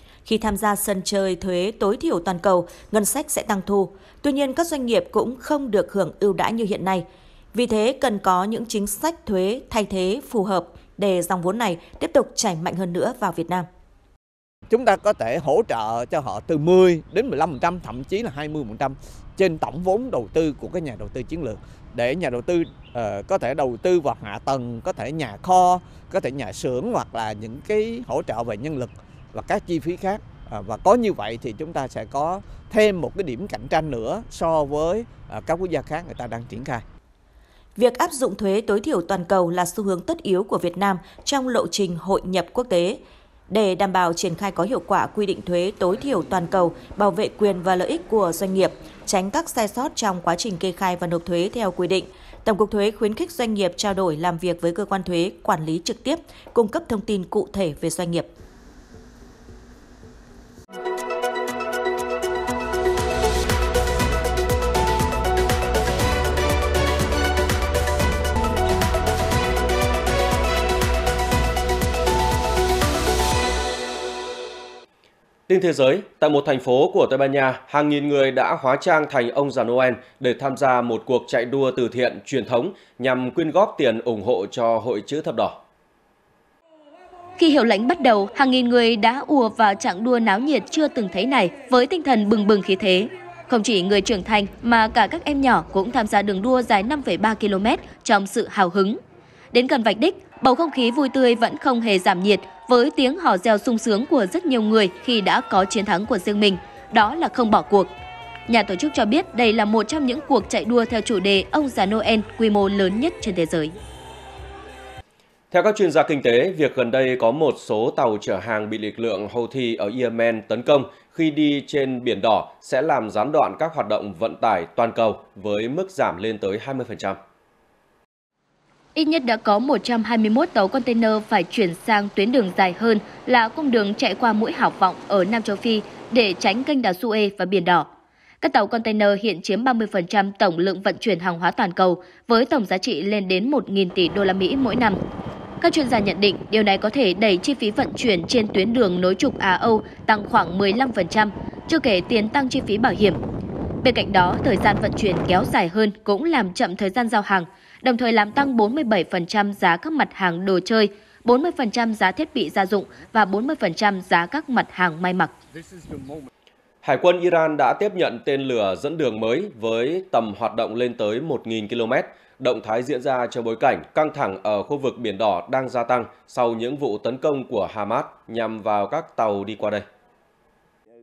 Khi tham gia sân chơi thuế tối thiểu toàn cầu, ngân sách sẽ tăng thu. Tuy nhiên, các doanh nghiệp cũng không được hưởng ưu đãi như hiện nay. Vì thế, cần có những chính sách thuế thay thế phù hợp để dòng vốn này tiếp tục chảy mạnh hơn nữa vào Việt Nam. Chúng ta có thể hỗ trợ cho họ từ 10 đến 15%, thậm chí là 20% trên tổng vốn đầu tư của các nhà đầu tư chiến lược để nhà đầu tư uh, có thể đầu tư vào hạ tầng, có thể nhà kho, có thể nhà xưởng hoặc là những cái hỗ trợ về nhân lực và các chi phí khác. Ờ, và có như vậy thì chúng ta sẽ có thêm một cái điểm cạnh tranh nữa so với ờ, các quốc gia khác người ta đang triển khai. Việc áp dụng thuế tối thiểu toàn cầu là xu hướng tất yếu của Việt Nam trong lộ trình hội nhập quốc tế. Để đảm bảo triển khai có hiệu quả quy định thuế tối thiểu toàn cầu, bảo vệ quyền và lợi ích của doanh nghiệp, tránh các sai sót trong quá trình kê khai và nộp thuế theo quy định, Tổng cục Thuế khuyến khích doanh nghiệp trao đổi làm việc với cơ quan thuế quản lý trực tiếp, cung cấp thông tin cụ thể về doanh nghiệp. Tin thế giới, tại một thành phố của Tây Ban Nha, hàng nghìn người đã hóa trang thành ông già Noel để tham gia một cuộc chạy đua từ thiện truyền thống nhằm quyên góp tiền ủng hộ cho Hội chữ thập đỏ. Khi hiệu lệnh bắt đầu, hàng nghìn người đã ùa vào trạng đua náo nhiệt chưa từng thấy này với tinh thần bừng bừng khí thế. Không chỉ người trưởng thành mà cả các em nhỏ cũng tham gia đường đua dài 5,3 km trong sự hào hứng. Đến gần vạch đích, bầu không khí vui tươi vẫn không hề giảm nhiệt với tiếng hò reo sung sướng của rất nhiều người khi đã có chiến thắng của riêng mình, đó là không bỏ cuộc. Nhà tổ chức cho biết đây là một trong những cuộc chạy đua theo chủ đề ông già Noel quy mô lớn nhất trên thế giới. Theo các chuyên gia kinh tế, việc gần đây có một số tàu chở hàng bị lực lượng Houthi ở Yemen tấn công khi đi trên Biển Đỏ sẽ làm gián đoạn các hoạt động vận tải toàn cầu với mức giảm lên tới 20%. Ít nhất đã có 121 tàu container phải chuyển sang tuyến đường dài hơn là cung đường chạy qua mũi Hảo Vọng ở Nam châu Phi để tránh kênh đảo Suez và Biển Đỏ. Các tàu container hiện chiếm 30% tổng lượng vận chuyển hàng hóa toàn cầu với tổng giá trị lên đến 1.000 tỷ đô la Mỹ mỗi năm. Các chuyên gia nhận định điều này có thể đẩy chi phí vận chuyển trên tuyến đường nối trục Á-Âu tăng khoảng 15%, chưa kể tiền tăng chi phí bảo hiểm. Bên cạnh đó, thời gian vận chuyển kéo dài hơn cũng làm chậm thời gian giao hàng, đồng thời làm tăng 47% giá các mặt hàng đồ chơi, 40% giá thiết bị gia dụng và 40% giá các mặt hàng may mặc. Hải quân Iran đã tiếp nhận tên lửa dẫn đường mới với tầm hoạt động lên tới 1.000 km. Động thái diễn ra trong bối cảnh căng thẳng ở khu vực Biển Đỏ đang gia tăng sau những vụ tấn công của Hamas nhằm vào các tàu đi qua đây.